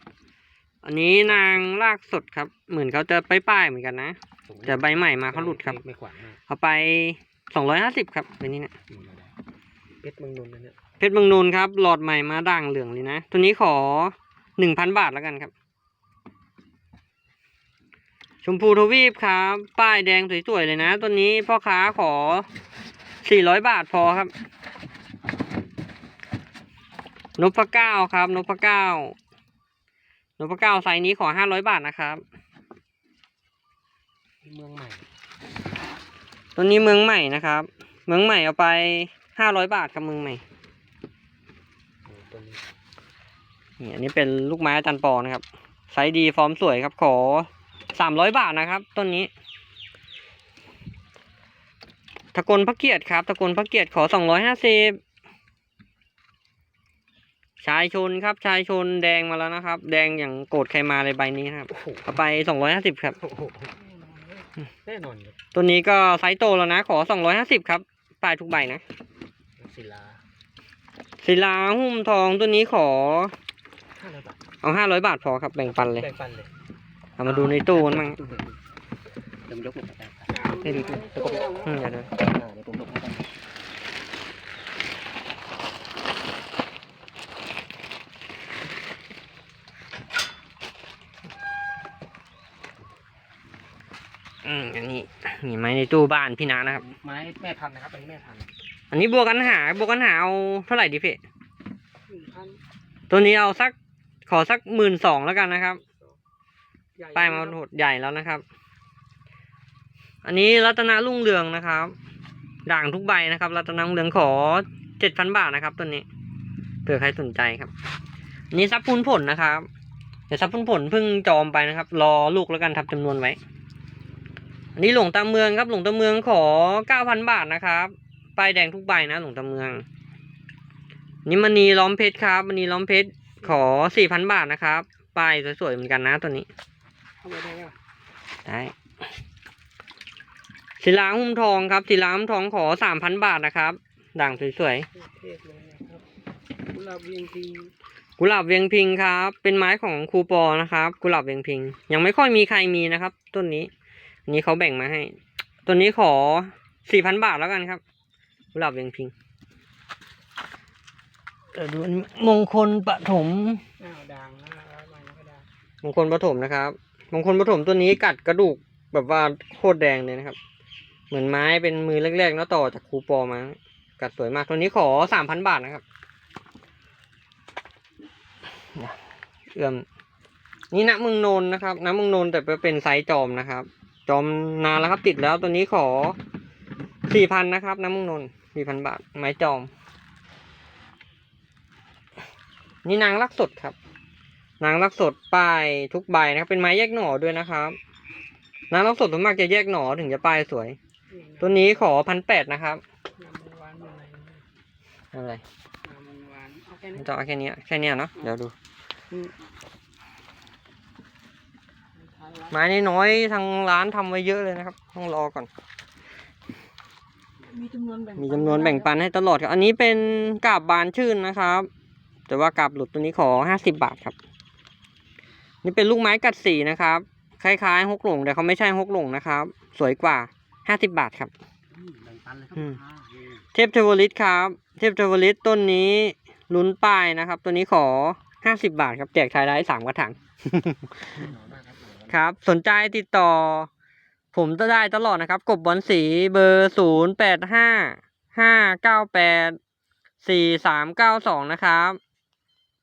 อันนี้นางลากสดครับ เหมือนเขาจะไปป้ายๆเหมือนกันนะแต่ใบใหม่มาเขาหลุดครับไม่ขวางมากเอาไปสองร้อยห้าสิบครับเป็นนี้นะอืมได้เพชรเมืองนนท์นะเนี่ยเพชรเมืองนูนครับหลอดใหม่มาด่างเหลืองเลยนะ ตัวนี้ขอหนึ่งพันบาทแล้วกันครับ ชมพูทวีปครับ ป้ายแดงสวยๆเลยนะ ตัวนี้พ่อค้าขอสี่ร้อยบาทพอครับ นพเก้าครับ นพเก้านพเก้าไซส์นี้ขอห้าร้อยบาทนะครับ เมืองใหม่ ตัวนี้เมืองใหม่นะครับ เมืองใหม่เอาไปห้าร้อยบาทครับเมืองใหม่โอ้ตัวนี้นี่อันนี้เป็นลูกไม้อาจารย์ปอนะครับ ไซส์ดีฟอร์มสวยครับขอ สามร้อยบาทนะครับต้นนี้ตะกลพระเกียรติครับตะกลพระเกียรติขอสองร้อยห้าสิบชายชนครับ ชายชนแดงมาแล้วนะครับ แดงอย่างโกรธใครมาเลยใบนี้นะครับโอ้โหเอาไปสองร้อยห้าสิบครับโอ้โหแน่นอนครับตัวนี้ก็ไซส์โตแล้วนะ ขอสองร้อยห้าสิบครับปลายทุกใบนะศิลาศิลาหุ้มทองตัวนี้ขอห้าร้อยบาทเอาห้าร้อยบาทพอครับแบ่งปันเลยแบ่งปันเลย เอามาดูในตู้กันบ้างตู้เดี๋ยวเดี๋ยวผมยกลงไปได้ครับให้ดูตู้อืมเดี๋ยวเดี๋ยวอ่าเดี๋ยวผมยกให้ได้อืมอันนี้นี่ไม้ในตู้บ้านพี่นานะครับ ไม้แม่พันธุ์นะครับอันนี้แม่พันธุ์อันนี้บวกกันหาบวกกันหาเอาเท่าไหร่ดีพี่หนึ่งพันตัวนี้เอาสักขอสักหมื่นสองแล้วกันนะครับใหญ่ ป้ายมาโหดใหญ่แล้วนะครับ อันนี้รัตนารุ่งเรืองนะครับ ด่างทุกใบนะครับ รัตนารุ่งเรืองขอเจ็ดพันบาทนะครับ ตัวนี้เผื่อใครสนใจครับอันนี้ซับพูนผลนะครับ เดี๋ยวซับพูนผลเพิ่งจอมไปนะครับ รอลูกแล้วกันทับจำนวนไว้ อันนี้หลวงตาเมืองครับ หลวงตาเมืองขอเก้าพันบาทนะครับป้ายแดงทุกใบนะ หลวงตาเมือง นี่มณีล้อมเพชรครับมณีล้อมเพชรขอสี่พันบาทนะครับป้ายสวยๆเหมือนกันนะตัวนี้เข้า ไปได้ป่ะได้ศิลาหุ้มทองครับศิลาหุ้มทองขอสามพันบาทนะครับ ด่างสวยเทพเลยนะครับกุหลาบเวียงพิงๆกุหลาบเวียงพิงครับ เป็นไม้ของครูปอนะครับ กุหลาบเวียงพิง ยังไม่ค่อยมีใครมีนะครับ ต้นนี้อันนี้เขาแบ่งมาให้ ต้นนี้ขอสี่พันบาทแล้วกันครับ กุหลาบเวียงพิงเดี๋ยวดูอันนี้มงคลปฐมอ้าวด่างนะแล้วมันก็ด่างมงคลปฐมนะครับ มงคลปฐมตัวนี้กัดกระดูกแบบว่าโคตรแดงเลยนะครับ เหมือนไม้เป็นมือแรกๆแล้วต่อจากครูปอมา กัดสวยมากตัวนี้ขอสามพันบาทนะครับเอื้อมนี่นะมืองนนนะครับนะมืองนนแต่เป็นไซส์จอมนะครับ จอมนานแล้วครับติดแล้วตัวนี้ขอสี่พันนะครับน้ำมืองนนสี่พันบาทไม้จอม นี่นางรักสดครับ นางรักสดป้ายทุกใบนะครับ เป็นไม้แยกหน่อด้วยนะครับ นางรักสดส่วนมากจะแยกหน่อถึงจะป้ายสวยนี่นะตัวนี้ขอพันแปดนะครับน้ำมันหวานอยู่ไหนอะไรน้ำมันหวานเอาแค่นี้จะเอาแค่เนี้ยแค่เนี้ยเนาะเดี๋ยวดูอืมท้ายร้านไม้นี่น้อยทางร้านทำไว้เยอะเลยนะครับ ต้องรอก่อน มีจำนวนแบ่งมีจำนวนแบ่งปันให้ตลอดครับ อันนี้เป็นกาบบานชื่นนะครับ แต่ว่ากาบหลุดตัวนี้ขอห้าสิบบาทครับ นี่เป็นลูกไม้กัดสีนะครับ คล้ายๆฮกหลงแต่เขาไม่ใช่ฮกหลงนะครับ สวยกว่าห้าสิบบาทครับอืมแบ่งปันเลยครับอืม อ่านี่เทพเทวลิตครับ เทพเทวลิตต้นนี้ลุ้นป้ายนะครับ ตัวนี้ขอห้าสิบบาทครับแจกชายได้สามกระถาง หน่อมากครับหน่อมากครับ สนใจติดต่อ ผมจะได้ตลอดนะครับ กบบอลสีเบอร์ศูนย์แปดห้าห้าเก้าแปดสี่สามเก้าสองนะครับ